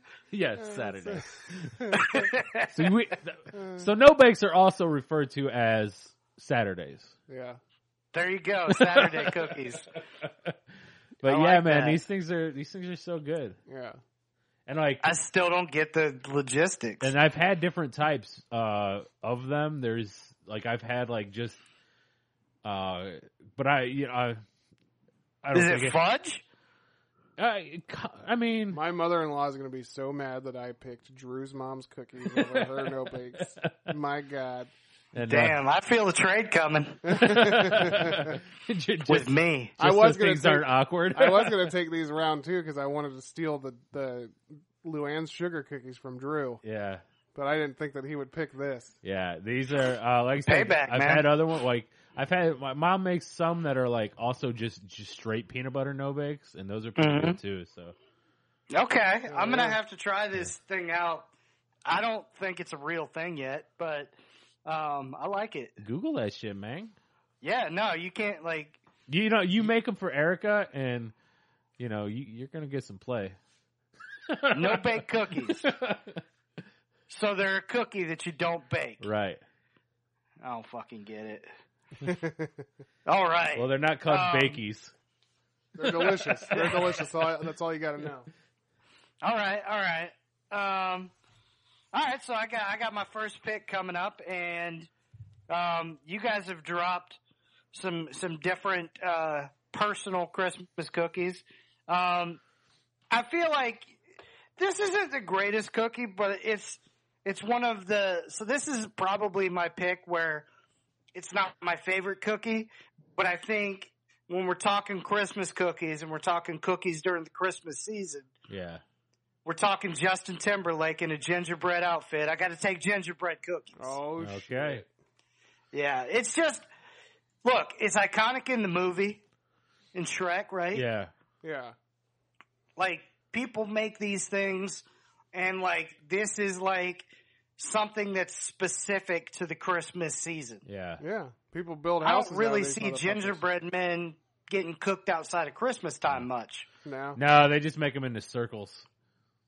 Yes, Saturday. So we, so no bakes are also referred to as Saturdays. Yeah, There you go, Saturday cookies. But I yeah, like man, that. these things are these things are so good, yeah. and like, I still don't get the logistics. and I've had different types uh, of them. There's like I've had like just, uh, but I you know I, I don't Is think it fudge? I, I mean, My mother in law is going to be so mad that I picked Drew's mom's cookies over her no bakes. My God. and, Damn, I feel the trade coming uh, ju- just, with me. I was so gonna things take- aren't awkward. I was going to take these round two because I wanted to steal the, the Luann's sugar cookies from Drew, yeah. but I didn't think that he would pick this. Yeah, these are uh, like I said, Payback, I've man. had other one like I've had my mom makes some that are like also just just straight peanut butter no bakes, and those are pretty Mhm. good too. So Okay, I'm gonna yeah. have to try this thing out. I don't think it's a real thing yet, but um, I like it. Google that shit, man. Yeah, no, you can't like. You know, you make them for Erica, and you know you, you're gonna get some play. No bake cookies. So they're a cookie that you don't bake. right. I don't fucking get it. All right. Well, they're not called Um, bakies. They're delicious. They're delicious. All, that's all you got to know. All right, all right. Um, all right, so I got I got my first pick coming up, and um, you guys have dropped some some different uh, personal Christmas cookies. Um, I feel like this isn't the greatest cookie, but it's it's one of the so this is probably my pick where it's not my favorite cookie, but I think when we're talking Christmas cookies and we're talking cookies during the Christmas season Yeah. We're talking Justin Timberlake in a gingerbread outfit. I got to take gingerbread cookies. Oh, Okay. Yeah, it's just look, it's iconic in the movie in Shrek, right? Yeah. shit. yeah. Like people make these things and like this is like something that's specific to the Christmas season. Yeah. Yeah, people build I houses. don't really out of these see motherfuckers. gingerbread men getting cooked outside of Christmas time much. No. No, they just make them into circles.